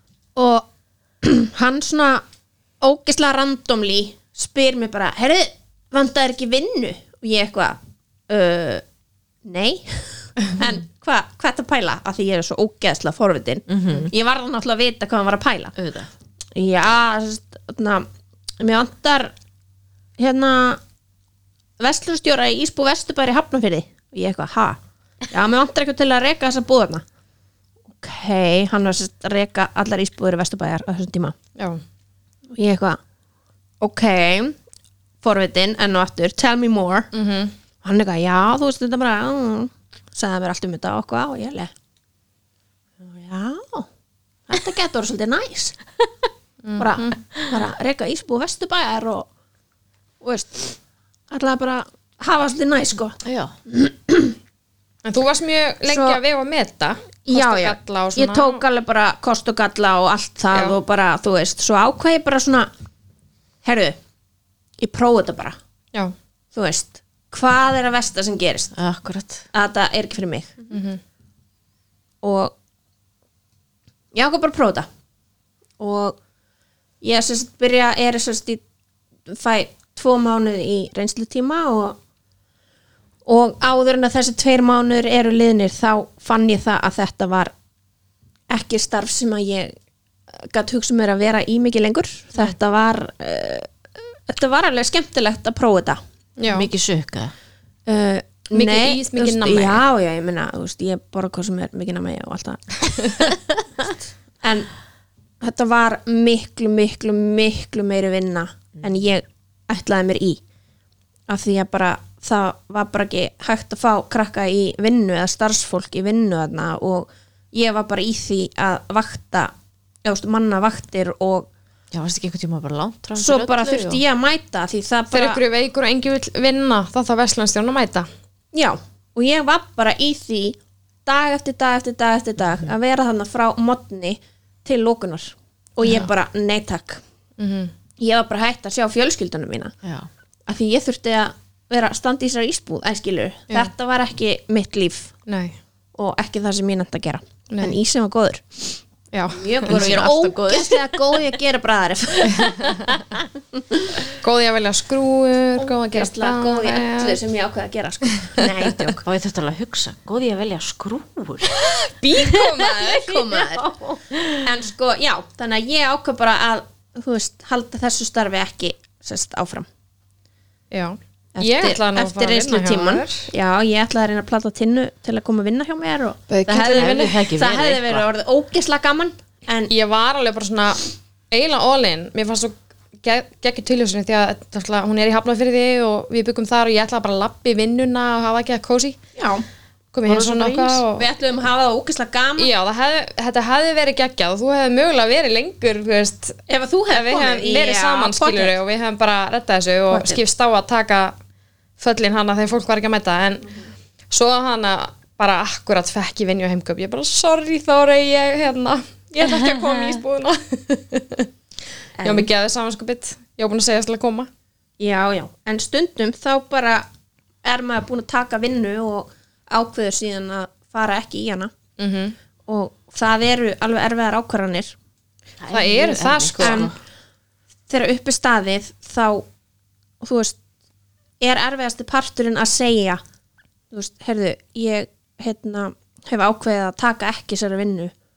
og hann svona ógislega randomli spyr mér bara, herðu, vantar ekki vinnu? Og ég eitthvað uh, nei en hvað hva ertu að pæla? Af því ég er svo ógeðslega forvitin ég var þannig alltaf að vita hvað hann var að pæla auðvitað já, sérst, þarna, mér vantar hérna vestlustjóra í Ísbú Vesturbæri Hafnafyrði og ég eitthvað, ha? Já, mér vantar eitthvað til að reka þessa búðarna ok, hann var sérst að reka allar Ísbúður í Vesturbæjar á þessum tíma Já, og ég eitthvað, ok forvitin enn og aftur, tell me more mhm hann er eitthvað, já, þú veist þetta bara mm, sagði mér allt um þetta og hvað og ég leið já, þetta getur orðið svolítið næs bara, Mhm. bara reyka ísbú vesturbæjar og, og veist allavega bara hafa svolítið næs sko já, En þú varst mjög lengi Svo- að vega með þetta já, já, ég tók alveg bara kost og galla og allt það Já. og bara, þú veist, svo ákvað ég bara svona herru, ég prófa þetta bara Já, þú veist, hvað er að versta sem gerist akkurat að þetta er ekki fyrir mig og ég ákvað bara að prófa þetta og ég sem sagt byrja er sem sagt í fæ tvo mánuð í reynslutíma og og áður en að þessi tveir mánuður eru liðnir þá fann ég það að þetta var ekki starf sem að ég gætt hugsa mér að vera í mikið lengur þetta var uh, þetta var alveg skemmtilegt að prófa þetta já, mikið sökka Uh, Mikið nei, ís, þú mikið veist, nammi. Já, já, ég meina, þú veist, ég borða hvað sem er mikið nammi og allt það En þetta var miklu, miklu, miklu meiri vinna en ég ætlaði mér í af því að bara það var bara ekki hægt að fá krakka í vinnu eða starfsfólk í vinnu þarna og ég var bara í því að vakta, já, þú veist, manna vaktir og já, varst ekki einhvern tíma bara langt fram svo fyrir bara öllu þurfti ég að mæta því það þegar bara ykkur er veikur og engi vill vinna þá þarf Vestlandstjón að mæta Já, og ég var bara í því dag eftir dag eftir dag eftir dag að vera þannig frá modni til lókunar og ég bara nei takk Mhm. ég var bara hætt að sjá fjölskyldunum mína já, af því ég þurfti að vera standi í sér ísbúð æskilur, Já. þetta var ekki mitt líf Nei, og ekki það sem ég nætti að gera Nei. en ísinn var góður já, ég góður og ég er alltaf góður. ógæslega góð í að gera bræðarif góði að velja skrúur góði að gera ógæslega góð í staðar. öllu sem ég ákveða að gera sko. nei, djók og ég þurfti alveg að hugsa góði ég að velja skrúur bíkomaður en sko, já, þannig að ég ákvað bara að þú veist, halda þessu starfi ekki sest, áfram Já, ég eftir, ætlaði nú að fara eftir að reynslu vinna hjá tíman þér. já, ég ætlaði að reyna að plata tinnu til að koma að vinna hjá mér og Það getur hefði verið- verið, það ekki það verið hefði verið eitthvað. orðið ógisla gaman en ég var alveg bara svona eiginlega all in, mér fannst svo geggjur tilhjóðsynni því að ætla, hún er í hafnað fyrir því og við byggum þar og ég ætlaði bara að lappi vinnuna og hafa ekki að kósi já, komið hér svona bara í okkar og við ætluðum að hafa það ógisla gaman já, það hefði, þetta hefði verið geggjað og þú hefði mögulega verið lengur þú veist, ef að þú ef hefði við komið hefðum verið Já, saman skilur pottet. og við hefðum bara rettað þessu og Pottet. skipst á að taka föllin hana þegar fólk var ekki að mæta en svo hana bara akkurat fekk ég vinju á heimköp ég bara sorry Þóra ég hérna ég ætla ekki að koma í spúðuna ég var mikið að þið samanskupið ég var búin að segja til að koma Já, já, en stundum þá bara er maður búin að taka vinnu og ákveður síðan að fara ekki í hana mm Mhm. -hmm. og það eru alveg erfiðar ákvarðanir það eru það sko en þegar uppi staðið þá, þú veist er erfiðasti parturinn að segja þú veist, heyrðu, ég hérna, hef ákveðið að taka ekki sér að vinnu